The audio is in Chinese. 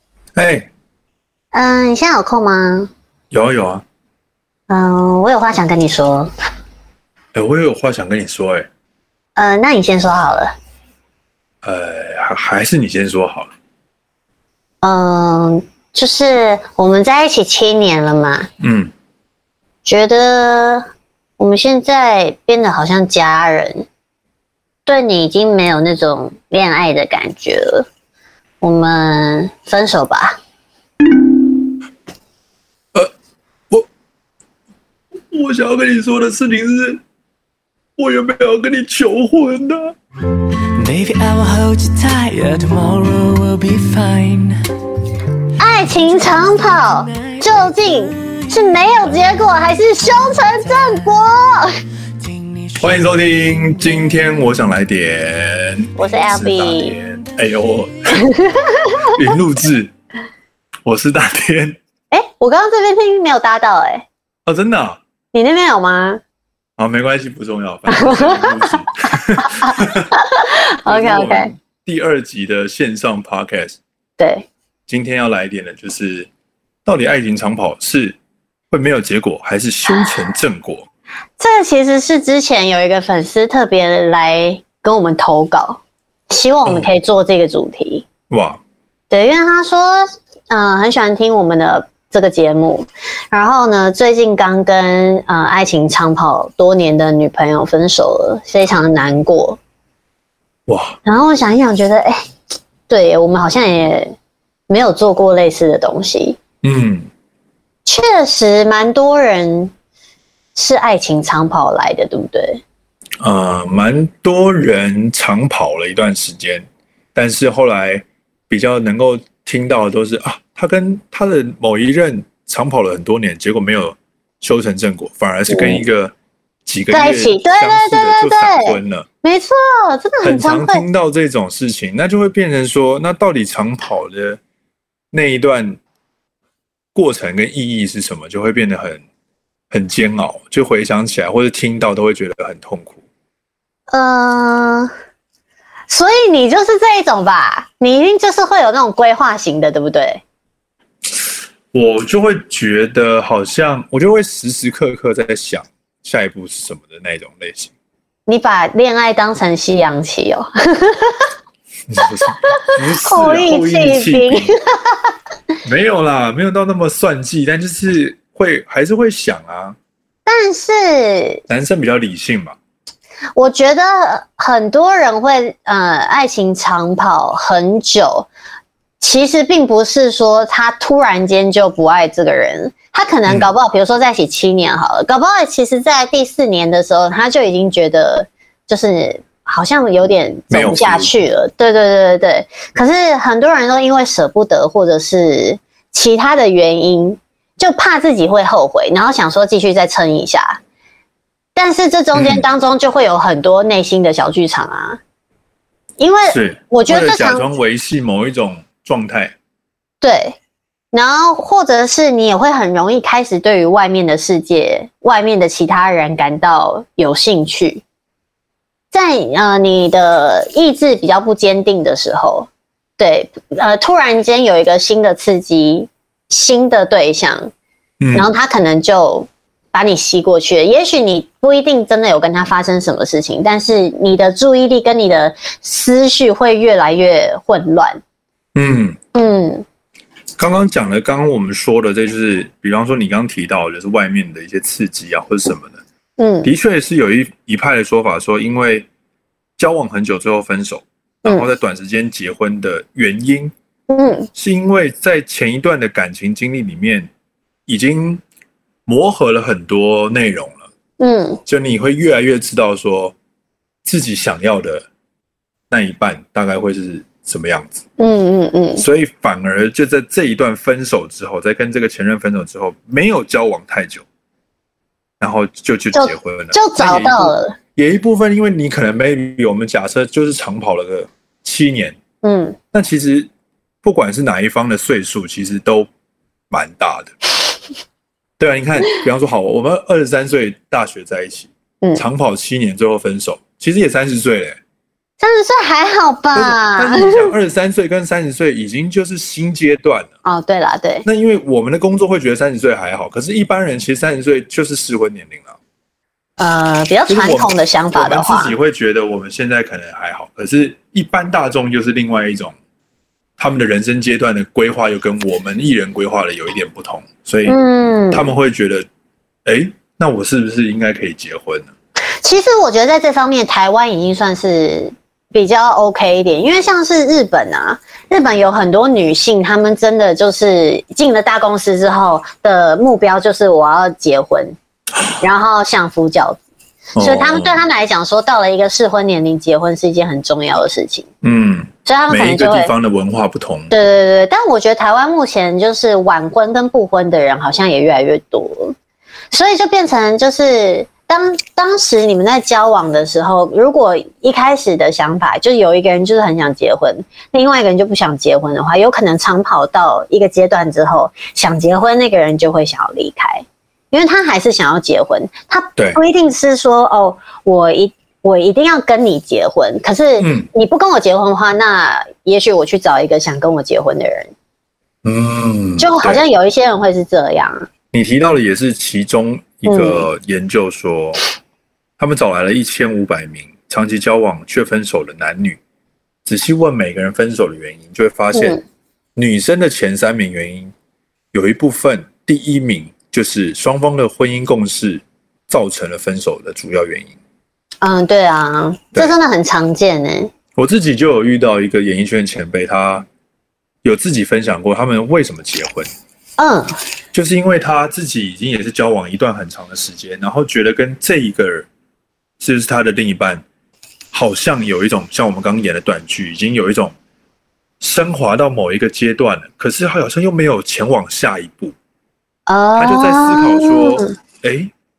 哎，嗯、你现在有空吗？有啊有啊，嗯、我有话想跟你说。哎，我也有话想跟你说，哎，呃，那你先说好了。呃，还还是你先说好了。嗯、就是我们在一起七年了嘛，嗯，觉得我们现在变得好像家人，对你已经没有那种恋爱的感觉了。我们分手吧。我想要跟你说的事情是，我原本要跟你求婚的。 Baby, I will hold you tight. Yeah, tomorrow will be fine. 爱情长跑究竟是没有结果，还是修成正果？欢迎收听，今天我想来点，我是大 LB，天，哎呦， 我云录制，我是大天哎、我刚刚这边听没有搭到、哎，哦，真的啊，你那边有吗好没关系，不重要，反正我是云录制？OK 这是我 OK，们第二集的线上 podcast。对，今天要来一点的就是，到底爱情长跑是会没有结果，还是修成正果？这其实是之前有一个粉丝特别来跟我们投稿，希望我们可以做这个主题。哇，对，因为他说，嗯、很喜欢听我们的这个节目，然后呢，最近刚跟呃爱情长跑多年的女朋友分手了，非常的难过。哇，然后我想一想，觉得，哎、对耶我们好像也没有做过类似的东西，嗯，确实蛮多人是爱情长跑来的，对不对？呃，蛮多人长跑了一段时间，但是后来比较能够听到的都是啊，他跟他的某一任长跑了很多年，结果没有修成正果，反而是跟一个几个月哦在相一起对似的对对对就对闪婚了。没错，真的很很常常会听到这种事情，那就会变成说，那到底长跑的那一段过程跟意义是什么？就会变得很很煎熬，就回想起来或者听到都会觉得很痛苦。嗯，所以你就是这一种吧？你一定就是会有那种规划型的，对不对？我就会觉得好像我就会时时刻刻在想下一步是什么的那种类型。你把恋爱当成西洋棋哦，不是，不是啊后后羿弃弃兵兵，没有啦，没有到那么算计，但就是会还是会想啊。但是男生比较理性嘛，我觉得很多人会呃，爱情长跑很久，其实并不是说他突然间就不爱这个人，他可能嗯搞不好，比如说在一起七年好了，搞不好其实在第四年的时候，他就已经觉得就是好像有点走不下去了。对对对对对。可是很多人都因为舍不得，或者是其他的原因，就怕自己会后悔，然后想说继续再撑一下。但是这中间嗯当中就会有很多内心的小剧场啊，因为是我觉得为了这假场装维系某一种状态，对，然后或者是你也会很容易开始对于外面的世界、外面的其他人感到有兴趣。在呃你的意志比较不坚定的时候，对，呃突然间有一个新的刺激、新的对象，嗯然后他可能就把你吸过去了。也许你不一定真的有跟他发生什么事情，但是你的注意力跟你的思绪会越来越混乱。嗯，嗯，刚刚讲的，刚刚我们说的，这就是，比方说你刚刚提到，就是外面的一些刺激啊，或者什么的，嗯的确是有一一派的说法说，因为交往很久最后分手，嗯然后在短时间结婚的原因，嗯是因为在前一段的感情经历里面，已经磨合了很多内容了。嗯就你会越来越知道说自己想要的那一半大概会是什么样子，嗯嗯嗯，所以反而就在这一段分手之后，在跟这个前任分手之后，没有交往太久，然后就去就结婚了，就找到了。那也一部。也一部分因为你可能 maybe 我们假设就是长跑了个七年，嗯，那其实不管是哪一方的岁数，其实都蛮大 的。对啊，你看，比方说，好，我们二十三岁大学在一起，嗯长跑七年，最后分手，其实也三十岁嘞。三十岁还好但吧？是你想，二十三岁跟三十岁已经就是新阶段了。哦，对啦， 对，那因为我们的工作会觉得三十岁还好，可是一般人其实三十岁就是适婚年龄了。呃，比较就是我传们统的想法的我们话自己，会觉得我们现在可能还好，可是一般大众就是另外一种，他们的人生阶段的规划又跟我们艺人规划的有一点不同，所以嗯，他们会觉得，哎、那我是不是应该可以结婚了？其实我觉得在这方面，台湾已经算是比较 OK 一点，因为像是日本啊，日本有很多女性，她们真的就是进了大公司之后的目标就是我要结 婚，然后相夫教子，所以他们对哦他们来讲说，到了一个适婚年龄，结婚是一件很重要的事情，嗯，所以他们可每能一个就会地。方的文化不同，对对对，但我觉得台湾目前就是晚婚跟不婚的人好像也越来越多了，所以就变成就是当当时你们在交往的时候，如果一开始的想法就是有一个人就是很想结婚，另外一个人就不想结婚的话，有可能长跑到一个阶段之后，想结婚那个人就会想要离开，因为他还是想要结婚，他对不一定是说哦，我一我一定要跟你结婚，可是嗯你不跟我结婚的话，那也许我去找一个想跟我结婚的人，嗯，就好像对有一些人会是这样，你提到的也是其中一个研究说，他们找来了一千五百名长期交往却分手的男女，仔细问每个人分手的原因，就会发现嗯女生的前三名原因有一部分，第一名就是双方的婚姻共识造成了分手的主要原因。嗯，对啊，对这真的很常见呢、欸我自己就有遇到一个演艺圈前辈，他有自己分享过他们为什么结婚。嗯，就是因为他自己已经也是交往一段很长的时间，然后觉得跟这一个人是不是他的另一半，好像有一种像我们刚刚演的短剧，已经有一种升华到某一个阶段了，可是他好像又没有前往下一步，哦，他就在思考说，哎、